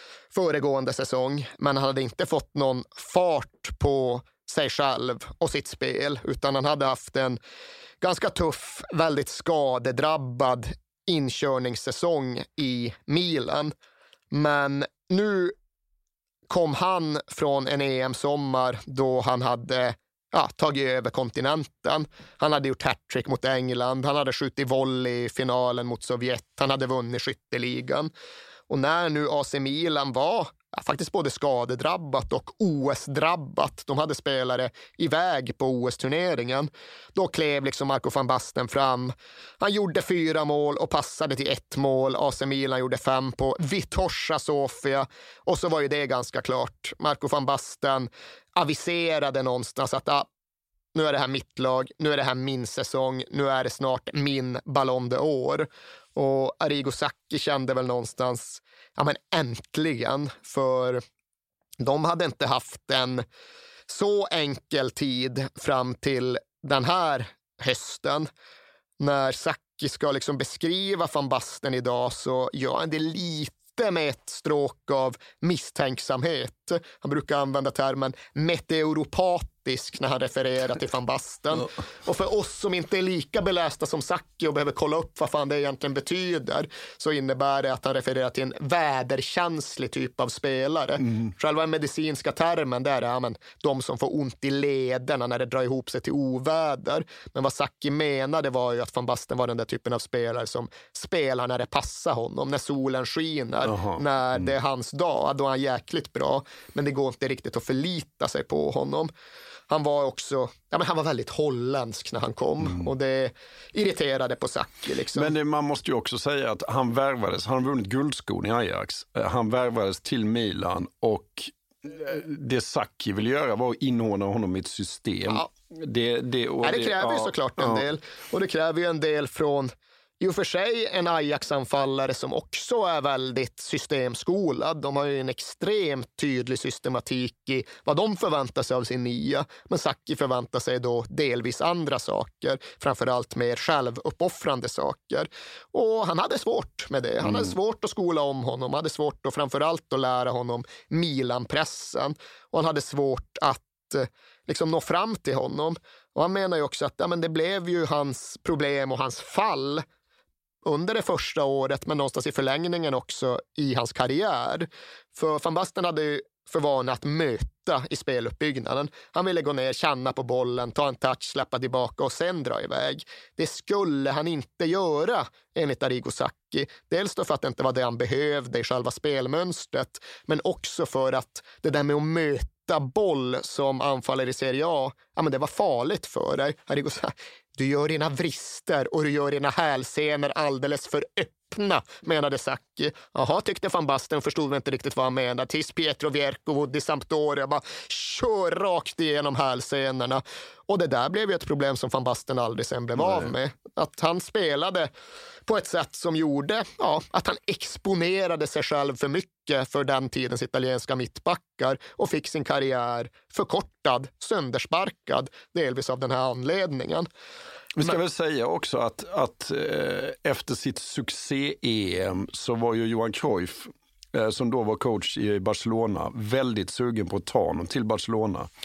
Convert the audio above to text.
föregående säsong, men han hade inte fått någon fart på sig själv och sitt spel, utan han hade haft en ganska tuff, väldigt skadedrabbad inkörningssäsong i Milan. Men nu kom han från en EM-sommar då han hade ja, tagit över kontinenten. Han hade gjort hattrick mot England, han hade skjutit volley i finalen mot Sovjet, han hade vunnit skytteligan. Och när nu AC Milan var ja, faktiskt både skadedrabbat och OS-drabbat, de hade spelare iväg på OS-turneringen, då klev liksom Marco van Basten fram. Han gjorde fyra mål och passade till ett mål. AC Milan gjorde fem på Vitosha Sofia och så var ju det ganska klart. Marco van Basten aviserade någonstans att ja, nu är det här mitt lag, nu är det här min säsong, nu är det snart min Ballon d'Or. Och Arrigo Sacchi kände väl någonstans, ja men äntligen, för de hade inte haft en så enkel tid fram till den här hösten. När Sacchi ska liksom beskriva van Basten idag så gör han det lite med ett stråk av misstänksamhet. Han brukar använda termen meteoropat när han refererar till van Basten. Och för oss som inte är lika belästa som Sacchi och behöver kolla upp vad fan det egentligen betyder så innebär det att han refererar till en väderkänslig typ av spelare. Mm. Själva den medicinska termen där är ja, men, de som får ont i lederna när det drar ihop sig till oväder. Men vad Sacchi menade var ju att van Basten var den där typen av spelare som spelar när det passar honom, när solen skiner, Aha. när mm. det är hans dag. Då är han jäkligt bra, men det går inte riktigt att förlita sig på honom. Han var också ja, men han var väldigt holländsk när han kom mm. och det irriterade på Sacchi. Liksom. Men det, man måste ju också säga att han värvades, han har vunnit guldskon i Ajax, eh, han värvades till Milan och eh, det Sacchi vill göra var att inordna honom i ett system. Ja. Det, det, ja, det kräver ju ja, såklart en del och det kräver ju en del från i och för sig en Ajax-anfallare som också är väldigt systemskolad. De har ju en extremt tydlig systematik i vad de förväntar sig av sin nia. Men Sacchi förväntar sig då delvis andra saker, framför allt mer självuppoffrande saker. Och han hade svårt med det. Han mm. hade svårt att skola om honom, hade svårt att framför allt att lära honom Milan-pressen och han hade svårt att eh, liksom nå fram till honom. Och han menar ju också att ja, men det blev ju hans problem och hans fall under det första året, men någonstans i förlängningen också i hans karriär. För van Basten hade ju för vana att möta i speluppbyggnaden. Han ville gå ner, känna på bollen, ta en touch, släppa tillbaka och sen dra iväg. Det skulle han inte göra enligt Arrigo Sacchi. Dels då för att det inte var det han behövde i själva spelmönstret, men också för att det där med att möta boll som anfaller i Serie A, ja, men det var farligt för dig. Arrigo du gör dina vrister och du gör dina hälsenor alldeles för öppna, menade Sacchi. Jaha, tyckte van Basten förstod inte riktigt vad han menade. Tills Pietro Viercovood i Sampdoria bara kör rakt igenom hälsenorna. Och det där blev ju ett problem som van Basten aldrig sen blev Nej. av med. Att han spelade på ett sätt som gjorde ja, att han exponerade sig själv för mycket för den tidens italienska mittbackar och fick sin karriär förkortad, söndersparkad, delvis av den här anledningen. Vi ska Men... väl säga också att, att eh, efter sitt succé-EM så var ju Johan Cruyff eh, som då var coach i Barcelona, väldigt sugen på att ta honom till Barcelona.